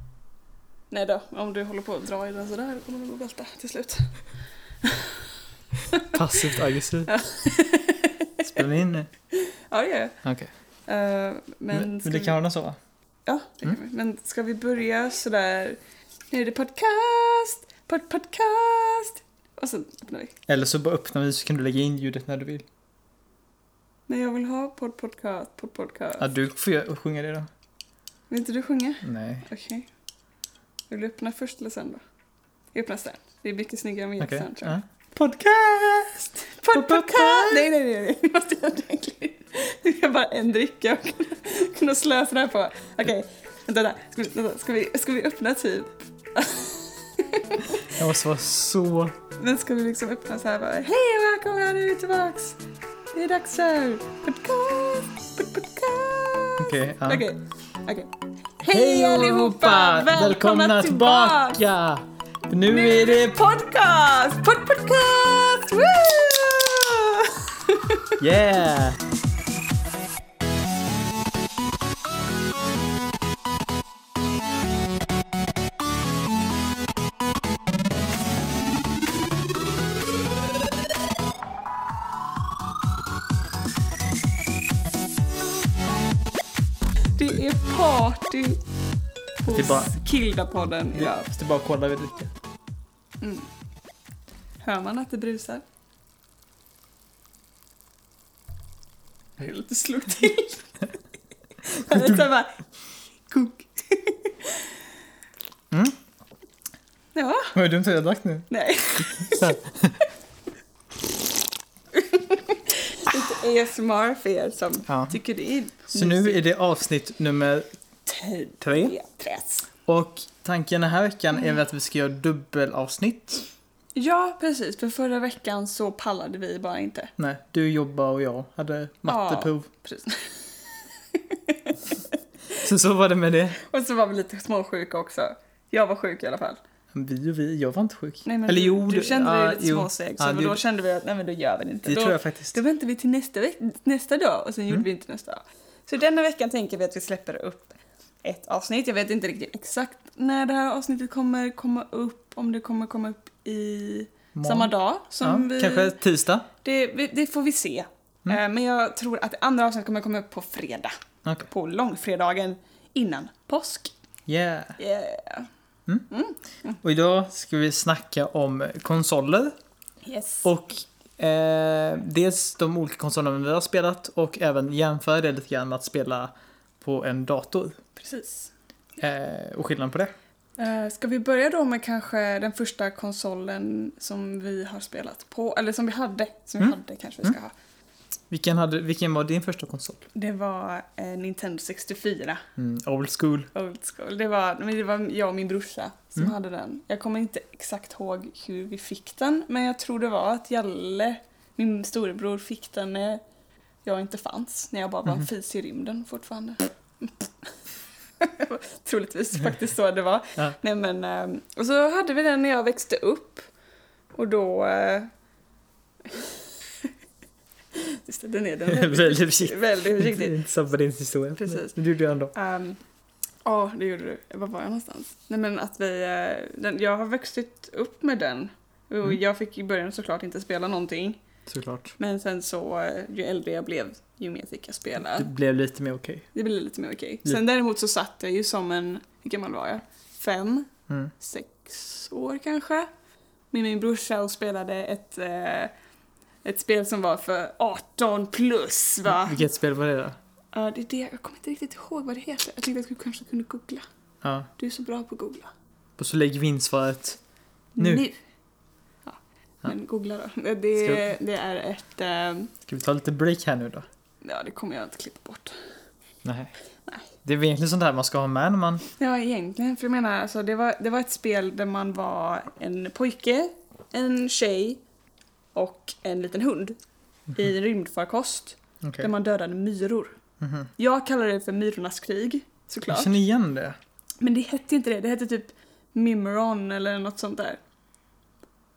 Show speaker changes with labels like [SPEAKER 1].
[SPEAKER 1] Nej då, om du håller på att dra i den sådär kommer den att välta till slut.
[SPEAKER 2] Passivt aggressivt. Spelar ni in nu?
[SPEAKER 1] Ja, det gör jag.
[SPEAKER 2] Okej.
[SPEAKER 1] Eh, men,
[SPEAKER 2] Men,
[SPEAKER 1] ska
[SPEAKER 2] men det
[SPEAKER 1] vi-
[SPEAKER 2] kan Mm. vara så va?
[SPEAKER 1] Ja, det kan vi. Men ska vi börja sådär... Nu är det podcast! Pod podcast! Och sen öppnar vi.
[SPEAKER 2] Eller så bara öppnar vi så kan du lägga in ljudet när du vill.
[SPEAKER 1] Nej, jag vill ha podd podcast, podd podcast.
[SPEAKER 2] Ja, du får ju sjunga det då.
[SPEAKER 1] Vill inte du sjunga?
[SPEAKER 2] Nej.
[SPEAKER 1] Okej. Vill du öppna först eller sen då? Jag öppnar sen. Det är mycket snyggare med
[SPEAKER 2] Okej.
[SPEAKER 1] sen tror jag.
[SPEAKER 2] Ja. Podcast!
[SPEAKER 1] Pod podcast! Nej, nej, nej, nej. Vi måste göra det ordentligt. Det är bara en dricka och kunna, kunna slösa det här på. Okej, vänta, vänta. Ska vi, vänta. Ska, vi, ska vi öppna typ?
[SPEAKER 2] Jag måste vara så...
[SPEAKER 1] Men ska vi liksom öppna så här bara, Hej och välkomna, nu är vi tillbaks! Det är dags för podcast! pod- podcast.
[SPEAKER 2] Okej. ja.
[SPEAKER 1] Okej, okej. Hej allihopa! Välkomna tillbaka!
[SPEAKER 2] Nu, är det...
[SPEAKER 1] podcast! Pod podcast! Woo!
[SPEAKER 2] Yeah!
[SPEAKER 1] Det är party
[SPEAKER 2] Det
[SPEAKER 1] hos
[SPEAKER 2] är bara-
[SPEAKER 1] Kildapodden
[SPEAKER 2] Det,
[SPEAKER 1] idag.
[SPEAKER 2] det är bara att kolla vid dricka.
[SPEAKER 1] Hör man att det brusar? Jag lite slog till. Jag lät såhär bara... Kunk.
[SPEAKER 2] Mm.
[SPEAKER 1] Ja,
[SPEAKER 2] Vad dumt att jag drack nu.
[SPEAKER 1] nej.
[SPEAKER 2] Så här.
[SPEAKER 1] Lite ASMR för er som
[SPEAKER 2] Ja.
[SPEAKER 1] tycker det är
[SPEAKER 2] Så nu är det avsnitt nummer
[SPEAKER 1] Tid.
[SPEAKER 2] tre.
[SPEAKER 1] Press.
[SPEAKER 2] Och tanken den här veckan
[SPEAKER 1] Mm.
[SPEAKER 2] är väl att vi ska göra dubbelavsnitt.
[SPEAKER 1] Ja, precis. För förra veckan så pallade vi bara inte.
[SPEAKER 2] Nej, du jobbar och jag hade matteprov.
[SPEAKER 1] Precis.
[SPEAKER 2] Så så var det med det.
[SPEAKER 1] Och så var vi lite småsjuka också. Jag var sjuk i alla fall.
[SPEAKER 2] Vi och vi, jag var inte sjuk.
[SPEAKER 1] Nej, men
[SPEAKER 2] Eller
[SPEAKER 1] du,
[SPEAKER 2] jo,
[SPEAKER 1] du
[SPEAKER 2] det-
[SPEAKER 1] kände
[SPEAKER 2] ja,
[SPEAKER 1] dig lite
[SPEAKER 2] jo.
[SPEAKER 1] småseg, så
[SPEAKER 2] Ja, det
[SPEAKER 1] då
[SPEAKER 2] gjorde-
[SPEAKER 1] kände vi att nej men då gör vi det inte.
[SPEAKER 2] Det
[SPEAKER 1] då,
[SPEAKER 2] tror jag faktiskt.
[SPEAKER 1] då väntar vi till nästa, veck, nästa dag och sen gjorde
[SPEAKER 2] Mm.
[SPEAKER 1] vi inte nästa dag. Så denna veckan tänker vi att vi släpper upp ett avsnitt. Jag vet inte riktigt exakt när det här avsnittet kommer komma upp, om det kommer komma upp i
[SPEAKER 2] Imorgon.
[SPEAKER 1] samma dag som
[SPEAKER 2] ja,
[SPEAKER 1] vi...
[SPEAKER 2] Kanske tisdag?
[SPEAKER 1] Det, vi- det får vi se.
[SPEAKER 2] Mm.
[SPEAKER 1] Eh, Men jag tror att det andra avsnittet kommer komma upp på fredag.
[SPEAKER 2] Okej.
[SPEAKER 1] På långfredagen innan påsk.
[SPEAKER 2] Yeah.
[SPEAKER 1] Yeah.
[SPEAKER 2] Och idag ska vi snacka om konsoler.
[SPEAKER 1] Yes.
[SPEAKER 2] Och eh, dels de olika konsolerna vi har spelat och även jämföra det lite grann med att spela på en dator.
[SPEAKER 1] Precis.
[SPEAKER 2] Eh, och skillnaden på det.
[SPEAKER 1] Eh, Ska vi börja då med kanske den första konsolen som vi har spelat på, eller som vi hade, som vi
[SPEAKER 2] Mm.
[SPEAKER 1] hade kanske vi ska ha.
[SPEAKER 2] Vilken, hade, vilken var din första konsol?
[SPEAKER 1] Det var eh, Nintendo 64,
[SPEAKER 2] Mm, old school.
[SPEAKER 1] old school. Det var, men det var jag och min brorsa som
[SPEAKER 2] Mm.
[SPEAKER 1] hade den. Jag kommer inte exakt ihåg hur vi fick den, men jag tror det var att Jalle, min storebror, fick den när jag inte fanns, när jag bara var
[SPEAKER 2] Mhm.
[SPEAKER 1] en fis i rymden fortfarande. Troligtvis faktiskt så det var.
[SPEAKER 2] Ja.
[SPEAKER 1] Nej men, ehm, och så hade vi den när jag växte upp. Och då... eh, Just det, den är den. är
[SPEAKER 2] Väldigt försiktigt.
[SPEAKER 1] Väldigt
[SPEAKER 2] Inte
[SPEAKER 1] försiktigt.
[SPEAKER 2] inte sabba din historia.
[SPEAKER 1] Precis.
[SPEAKER 2] Det gjorde jag ändå.
[SPEAKER 1] Ehm, Ja, det gjorde du. Var var jag någonstans? Nej men att vi... eh, Den, jag har vuxit upp med den. Och
[SPEAKER 2] Mm.
[SPEAKER 1] jag fick i början såklart inte spela någonting.
[SPEAKER 2] Såklart.
[SPEAKER 1] Men sen så, eh, ju äldre jag blev, ju mer fick jag spela.
[SPEAKER 2] Det blev lite mer okej.
[SPEAKER 1] Det blev lite mer okej.
[SPEAKER 2] Lite.
[SPEAKER 1] Sen däremot så satt jag ju som en... Hur gammal var jag? Fem?
[SPEAKER 2] Mm.
[SPEAKER 1] sex år kanske. Med min brorsa och spelade ett, eh, ett spel som var för 18 plus va?
[SPEAKER 2] Mm, Vilket spel var det då?
[SPEAKER 1] Ja, det är det. Jag kommer inte riktigt ihåg vad det heter. Jag tänkte att du kanske kunde googla.
[SPEAKER 2] Ja.
[SPEAKER 1] Du är så bra på att googla.
[SPEAKER 2] Och så lägger vi in svaret. Nu.
[SPEAKER 1] Ja.
[SPEAKER 2] Ja.
[SPEAKER 1] Men googla då. Det, det, det är ett... eh,
[SPEAKER 2] Ska vi ta lite break här nu då?
[SPEAKER 1] Ja, det kommer jag inte klippa bort.
[SPEAKER 2] Nej. Det är väl egentligen sånt här man ska ha med när man...
[SPEAKER 1] Ja, egentligen. För jag menar, alltså, det, var, det var ett spel där man var en pojke, en tjej och en liten hund. I rymdfarkost.
[SPEAKER 2] Mm. Mhm. Okej.
[SPEAKER 1] Där man dödade myror.
[SPEAKER 2] Mhm.
[SPEAKER 1] Jag kallar det för myrornas krig,
[SPEAKER 2] Jag
[SPEAKER 1] såklart.
[SPEAKER 2] känner igen det.
[SPEAKER 1] Men det hette inte det, det hette typ Mimron eller något sånt där.